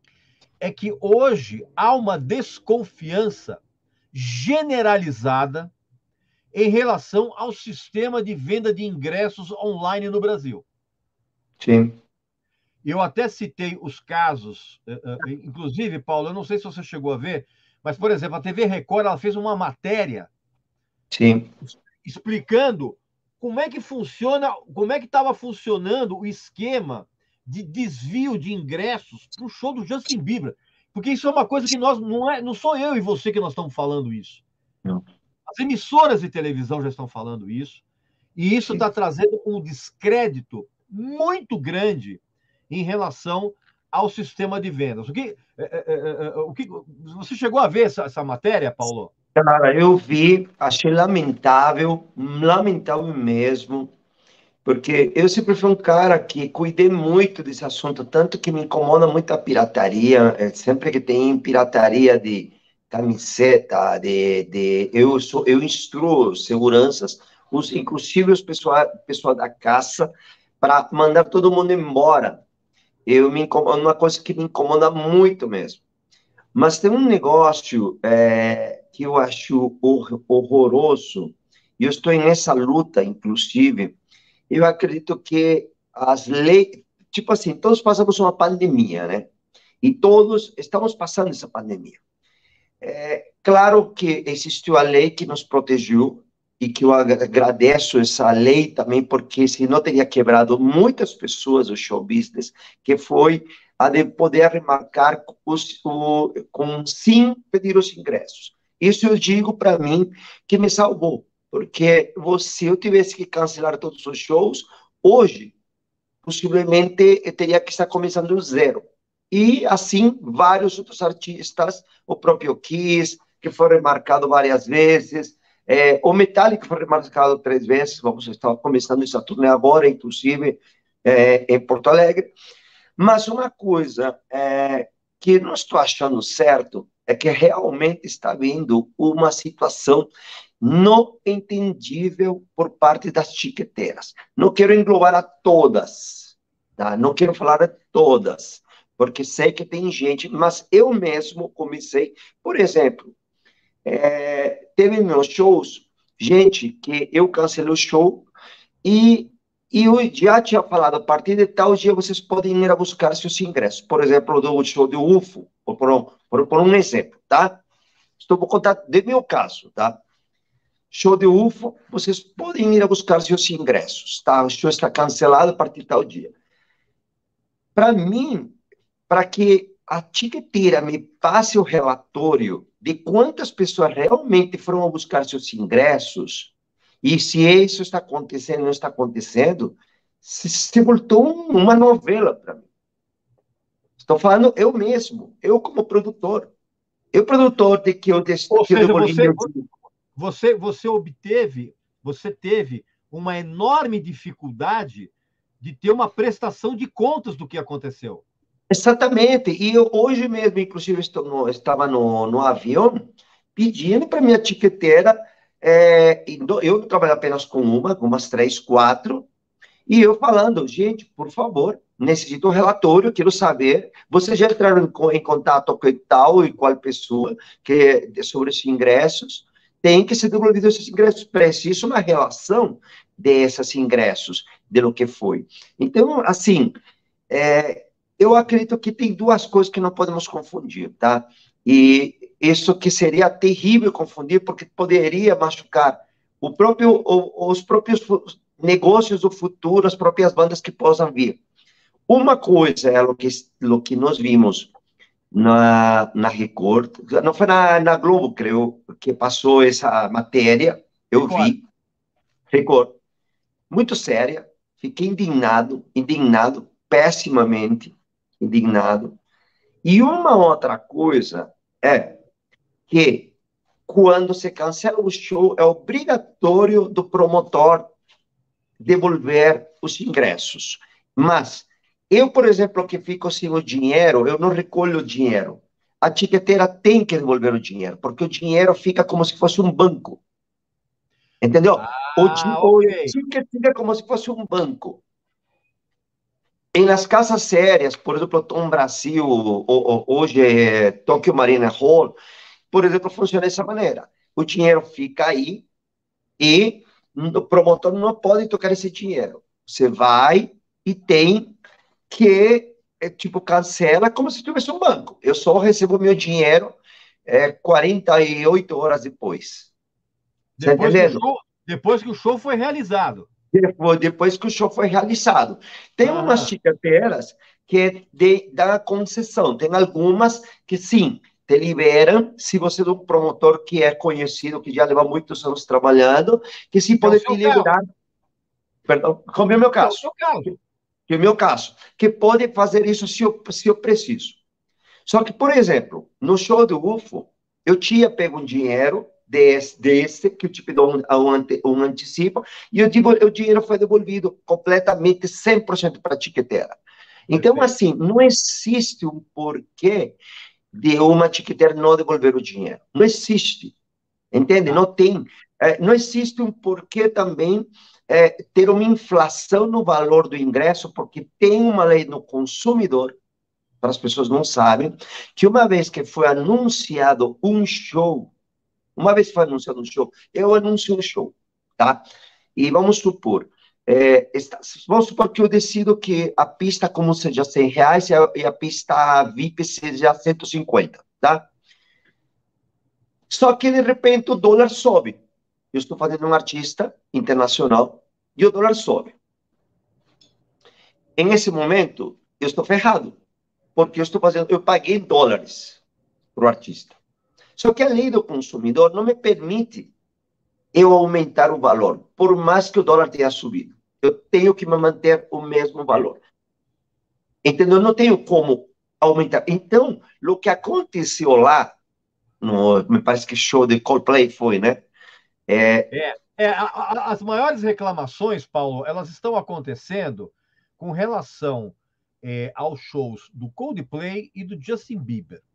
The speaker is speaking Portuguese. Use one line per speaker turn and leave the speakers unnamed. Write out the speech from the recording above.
é que hoje há uma desconfiança generalizada em relação ao sistema de venda de ingressos online no Brasil.
Sim.
Eu até citei os casos, eh, eh, inclusive, Paulo, eu não sei se você chegou a ver, mas, por exemplo, a TV Record ela fez uma matéria
Sim.
explicando como é que funciona, como é que estava funcionando o esquema de desvio de ingressos para o show do Justin Bieber. Porque isso é uma coisa que nós não é, não sou eu e você que nós estamos falando isso.
Não.
As emissoras de televisão já estão falando isso, e isso está trazendo um descrédito muito grande em relação ao sistema de vendas. O que, é, é, é, é o que você chegou a ver essa, essa matéria, Paulo?
Cara, eu vi, achei lamentável, lamentável mesmo, porque eu sempre fui um cara que cuidei muito desse assunto, tanto que me incomoda muito a pirataria, é, sempre que tem pirataria de camiseta, de, de eu sou, eu instruo seguranças, os, inclusive os pessoal, pessoal da caça, para mandar todo mundo embora. Eu me incomoda, uma coisa que me incomoda muito mesmo. Mas tem um negócio é, que eu acho horroroso, e eu estou nessa luta, inclusive, eu acredito que as leis, tipo assim, todos passamos uma pandemia, né? E todos estamos passando essa pandemia. É, claro que existiu a lei que nos protegeu, e que eu agradeço essa lei também, porque senão teria quebrado muitas pessoas o show business, que foi a de poder remarcar os, o, com sim pedir os ingressos. Isso eu digo para mim que me salvou, porque se eu tivesse que cancelar todos os shows, hoje, possivelmente, eu teria que estar começando do zero. E, assim, vários outros artistas, o próprio Kiss, que foi remarcado várias vezes, é, o Metallica foi remarcado três vezes, vamos estar começando essa turnê agora, inclusive, é, em Porto Alegre. Mas uma coisa é, que não estou achando certo é que realmente está vindo uma situação não entendível por parte das chiqueteiras. Não quero englobar a todas, tá? não quero falar de todas, porque sei que tem gente, mas eu mesmo comecei, por exemplo, é, teve meus shows, gente que eu cancelei o show e e eu já tinha falado, a partir de tal dia vocês podem ir a buscar seus ingressos. Por exemplo, do show do UFO, por um, por, por um exemplo, tá? Estou vou contar de meu caso, tá? Show de UFO, vocês podem ir a buscar seus ingressos, tá? O show está cancelado a partir de tal dia. Para mim, para que a tiqueteira me passe o relatório de quantas pessoas realmente foram a buscar seus ingressos, e se isso está acontecendo, não está acontecendo, se, se voltou uma novela para mim. Estou falando eu mesmo, eu como produtor. Eu produtor de que eu
seja, você, você, você obteve, você teve uma enorme dificuldade de ter uma prestação de contas do que aconteceu.
Exatamente. E eu, hoje mesmo, inclusive, estou no, estava no, no avião pedindo para minha tiqueteira é, eu trabalho apenas com uma, com umas três, quatro, e eu falando, gente, por favor, necessito um relatório, quero saber, vocês já entraram em, contato com tal e qual pessoa que sobre esses ingressos, tem que ser devolvido esses ingressos, preciso uma relação desses ingressos, de lo que foi. Então, assim, é, eu acredito que tem duas coisas que não podemos confundir, tá? E isso que seria terrível confundir, porque poderia machucar o próprio, os próprios negócios do futuro, as próprias bandas que possam vir. Uma coisa é o que, o que nós vimos na, na Record, não foi na, na Globo, creio, que passou essa matéria, eu Record. vi, Record, muito séria, fiquei indignado, indignado, pessimamente indignado. E uma outra coisa é que quando se cancela o show, é obrigatório do promotor devolver os ingressos. Mas eu, por exemplo, que fico sem o dinheiro, eu não recolho o dinheiro. A tiqueteira tem que devolver o dinheiro, porque o dinheiro fica como se fosse um banco. Entendeu? Ah, o, okay. o é como se fosse um banco. Em nas casas sérias, por exemplo, Tom Brasil, hoje é Tokyo Marina Hall, por exemplo, funciona dessa maneira. O dinheiro fica aí e o promotor não pode tocar esse dinheiro. Você vai e tem que, é, tipo, cancela como se tivesse um banco. Eu só recebo meu dinheiro é, 48 horas depois.
Tá depois, tá que show, depois que o show foi realizado.
Depois, depois que o show foi realizado. Tem ah. umas ticateiras que é de, da concessão, tem algumas que sim, te liberam, se você é um promotor que é conhecido, que já leva muitos anos trabalhando, que sim pode é te liberar. Perdão, como é o meu caso. É o caso. Que é o meu caso. Que pode fazer isso se eu, se eu preciso. Só que, por exemplo, no show do UFO, eu tinha pego um dinheiro desse, desse que eu te pedi um, um, antecipo, e eu digo, o dinheiro foi devolvido completamente, 100% para a tiqueteira. Então, assim, não existe um porquê de uma tiqueteira não devolver o dinheiro. Não existe. Entende? Não tem. É, não existe um porquê também é, ter uma inflação no valor do ingresso, porque tem uma lei no consumidor, para as pessoas não sabem, que uma vez que foi anunciado um show, uma vez foi anunciado um show, eu anuncio um show, tá? E vamos supor, é, está, vamos supor que eu decido que a pista como seja 100 reais e a, e a pista VIP seja 150, tá? Só que de repente o dólar sobe. Eu estou fazendo um artista internacional e o dólar sobe. Em esse momento, eu estou ferrado, porque eu estou fazendo, eu paguei dólares para o artista. Só que a lei do consumidor não me permite eu aumentar o valor, por mais que o dólar tenha subido. Eu tenho que manter o mesmo valor. Entendeu? Eu não tenho como aumentar. Então, o que aconteceu lá, no, me parece que show de Coldplay foi, né?
É, é, é a, a, as maiores reclamações, Paulo, elas estão acontecendo com relação é, aos shows do Coldplay e do Justin Bieber.